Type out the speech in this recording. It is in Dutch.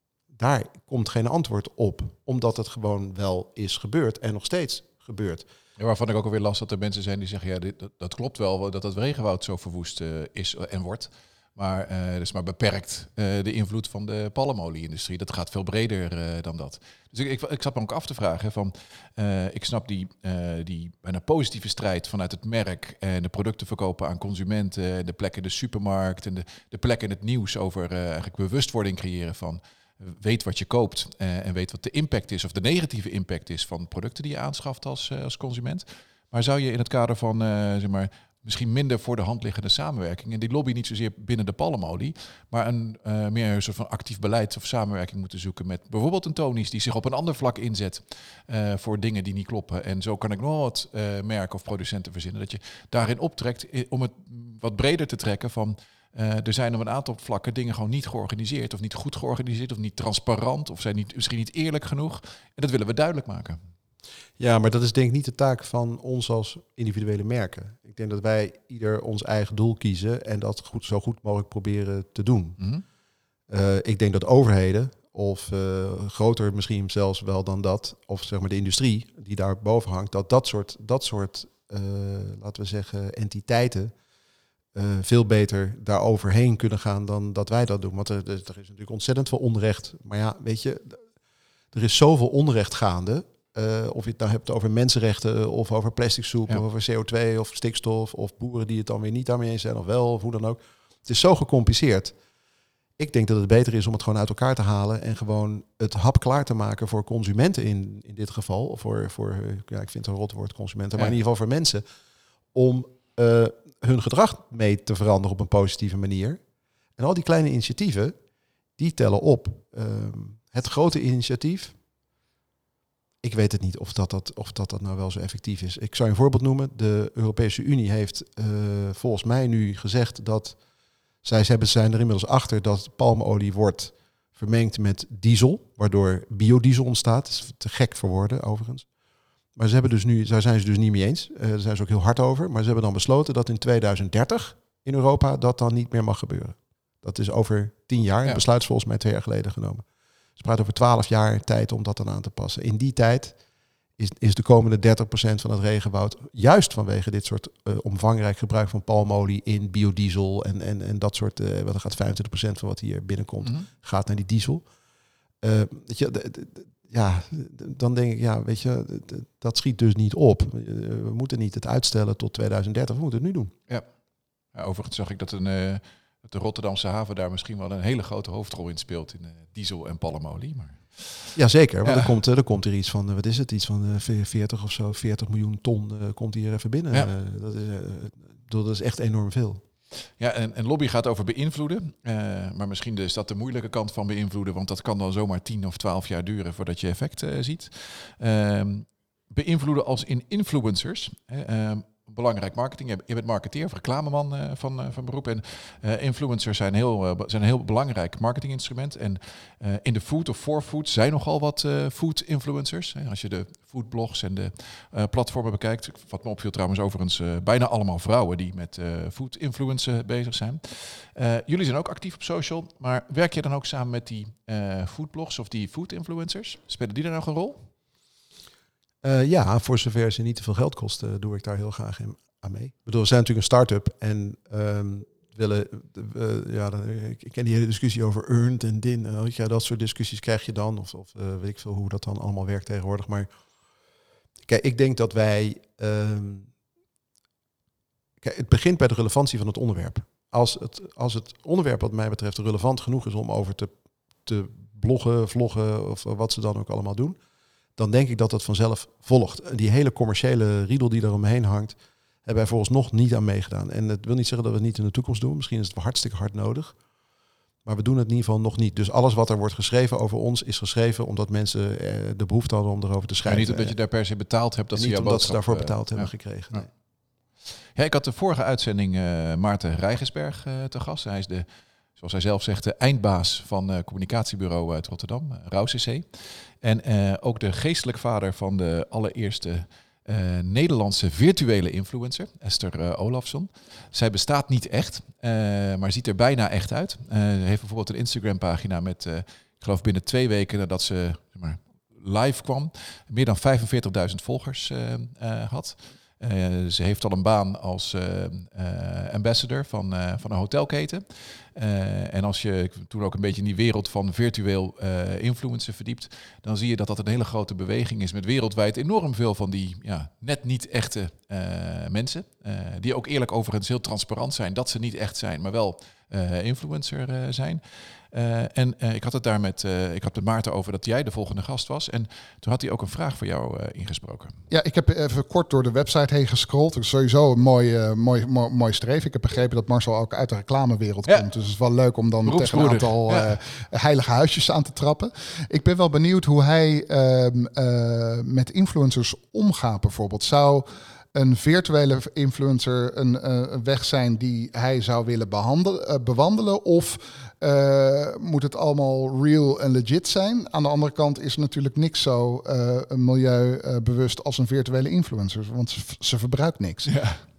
daar komt geen antwoord op, omdat het gewoon wel is gebeurd en nog steeds gebeurt. Waarvan ik ook alweer last dat er mensen zijn die zeggen, ja, dit, dat, klopt wel, dat het regenwoud zo verwoest uh, is en wordt. Maar uh, dus maar beperkt uh, de invloed van de palmolie-industrie. Dat gaat veel breder dan dat. Dus ik, ik, ik zat me ook af te vragen van, ik snap die, die bijna positieve strijd vanuit het merk en de producten verkopen aan consumenten, de plekken in de supermarkt en de, de plekken in het nieuws over eigenlijk bewustwording creëren van weet wat je koopt uh, en weet wat de impact is of de negatieve impact is van producten die je aanschaft als, uh, als consument. Maar zou je in het kader van uh, zeg maar, misschien minder voor de hand liggende samenwerking en die lobby niet zozeer binnen de palmolie, maar een meer een soort van actief beleid of samenwerking moeten zoeken met bijvoorbeeld een Tonis die zich op een ander vlak inzet voor dingen die niet kloppen. En zo kan ik nog wat merken of producenten verzinnen dat je daarin optrekt om het wat breder te trekken van uh, er zijn op een aantal vlakken dingen gewoon niet georganiseerd of niet goed georganiseerd of niet transparant of zijn niet, misschien niet eerlijk genoeg. En dat willen we duidelijk maken. Ja, maar dat is denk ik niet de taak van ons als individuele merken. Ik denk dat wij ieder ons eigen doel kiezen en dat goed, zo goed mogelijk proberen te doen. Mm -hmm. uh, ik denk dat overheden, of uh, groter misschien zelfs wel dan dat, of zeg maar de industrie die daar boven hangt, dat dat soort, dat soort laten we zeggen, entiteiten uh, veel beter daar overheen kunnen gaan dan dat wij dat doen. Want er, er, is natuurlijk ontzettend veel onrecht. Maar ja, weet je, er is zoveel onrecht gaande. Uh, of je het nou hebt over mensenrechten of over plastic soep ja. of over CO2 of stikstof of boeren die het dan weer niet daarmee eens zijn of wel of hoe dan ook. Het is zo gecompliceerd. Ik denk dat het beter is om het gewoon uit elkaar te halen en gewoon het hap klaar te maken voor consumenten in, in dit geval. Of voor, voor ja, ik vind het een rot woord consumenten, ja. maar in ieder geval voor mensen. Om uh, hun gedrag mee te veranderen op een positieve manier. En al die kleine initiatieven, die tellen op. Um, het grote initiatief, ik weet het niet of dat, dat, of dat, dat nou wel zo effectief is. Ik zou een voorbeeld noemen. De Europese Unie heeft uh, volgens mij nu gezegd dat zij hebben, zijn er inmiddels achter dat palmolie wordt vermengd met diesel, waardoor biodiesel ontstaat. Dat is te gek voor woorden overigens. Maar ze hebben dus nu, daar zijn ze dus niet mee eens. Uh, daar zijn ze ook heel hard over. Maar ze hebben dan besloten dat in 2030 in Europa dat dan niet meer mag gebeuren. Dat is over tien jaar. Ja. Het besluit is volgens mij twee jaar geleden genomen. Ze praten over twaalf jaar tijd om dat dan aan te passen. In die tijd is, is de komende 30% van het regenwoud, juist vanwege dit soort uh, omvangrijk gebruik van palmolie in biodiesel en, en, en dat soort, uh, wat gaat 25% van wat hier binnenkomt, mm -hmm. gaat naar die diesel. Uh, weet je, ja, dan denk ik, ja, weet je, dat schiet dus niet op. We moeten niet het uitstellen tot 2030, we moeten het nu doen. Ja, ja overigens zag ik dat, een, uh, dat de Rotterdamse haven daar misschien wel een hele grote hoofdrol in speelt in uh, diesel en palmolie. Maar... Ja, zeker. Want ja. Er, komt, er komt er iets van, wat is het, iets van 40 of zo, 40 miljoen ton komt hier even binnen. Ja. dat, is, dat is echt enorm veel. Ja, en, en, lobby gaat over beïnvloeden. Uh, maar misschien is dat de moeilijke kant van beïnvloeden, want dat kan dan zomaar 10 of 12 jaar duren voordat je effect uh, ziet. Uh, beïnvloeden als in influencers. Belangrijk marketing. Je, bent marketeer of reclameman uh, van, uh, van beroep. En uh, influencers zijn, heel, zijn een heel belangrijk marketinginstrument. En in de food of for food zijn nogal wat food influencers. Als je de foodblogs en de platformen bekijkt. Wat me opviel trouwens overigens bijna allemaal vrouwen die met food influencen bezig zijn. jullie zijn ook actief op social. Maar werk je dan ook samen met die foodblogs of die food influencers? Spelen die daar nog een rol? Uh, ja, voor zover ze niet te veel geld kosten, doe ik daar heel graag aan mee. Ik bedoel, we zijn natuurlijk een start-up en um, willen, uh, ja, ik, ken die hele discussie over earned en din. Ja, dat soort discussies krijg je dan, of, of weet ik veel hoe dat dan allemaal werkt tegenwoordig. Maar kijk, ik denk dat wij. Um, kijk, het begint bij de relevantie van het onderwerp. Als het, als het onderwerp, wat mij betreft, relevant genoeg is om over te, te bloggen, vloggen of wat ze dan ook allemaal doen dan denk ik dat dat vanzelf volgt. Die hele commerciële riedel die er omheen hangt, hebben wij volgens nog niet aan meegedaan. En het wil niet zeggen dat we het niet in de toekomst doen. Misschien is het hartstikke hard nodig. Maar we doen het in ieder geval nog niet. Dus alles wat er wordt geschreven over ons is geschreven omdat mensen eh, de behoefte hadden om erover te schrijven. En niet omdat je daar per se betaald hebt dat ze niet omdat ze daarvoor betaald uh, hebben gekregen. Nee. Ja, ik had de vorige uitzending uh, Maarten Rijgensberg uh, te gast. Hij is de zoals hij zelf zegt, de eindbaas van uh, communicatiebureau uit Rotterdam, uh, CC. En uh, ook de geestelijk vader van de allereerste Nederlandse virtuele influencer, Esther Olafsson. Zij bestaat niet echt, maar ziet er bijna echt uit. Heeft bijvoorbeeld een Instagram-pagina met, ik geloof binnen twee weken nadat ze zeg maar, live kwam, meer dan 45.000 volgers had. Uh, ze heeft al een baan als uh, uh, ambassador van, van een hotelketen. En als je toen ook een beetje in die wereld van virtueel influencer verdiept, dan zie je dat dat een hele grote beweging is met wereldwijd enorm veel van die ja, net niet echte mensen. die ook eerlijk overigens heel transparant zijn dat ze niet echt zijn, maar wel influencer zijn. Uh, en uh, ik had het daar met, uh, ik had met Maarten over dat jij de volgende gast was. En toen had hij ook een vraag voor jou ingesproken. Ja, ik heb even kort door de website heen gescrolld. Sowieso een mooi, mooi, mooi, mooi streef. Ik heb begrepen dat Marcel ook uit de reclamewereld ja. komt. Dus het is wel leuk om dan tegen een aantal ja. heilige huisjes aan te trappen. Ik ben wel benieuwd hoe hij ehm, met influencers omgaat bijvoorbeeld. Zou een virtuele influencer een, weg zijn die hij zou willen behandelen, bewandelen? Of uh, moet het allemaal real en legit zijn? Aan de andere kant is natuurlijk niks zo milieubewust als een virtuele influencer, want ze, ze verbruikt niks. Ja.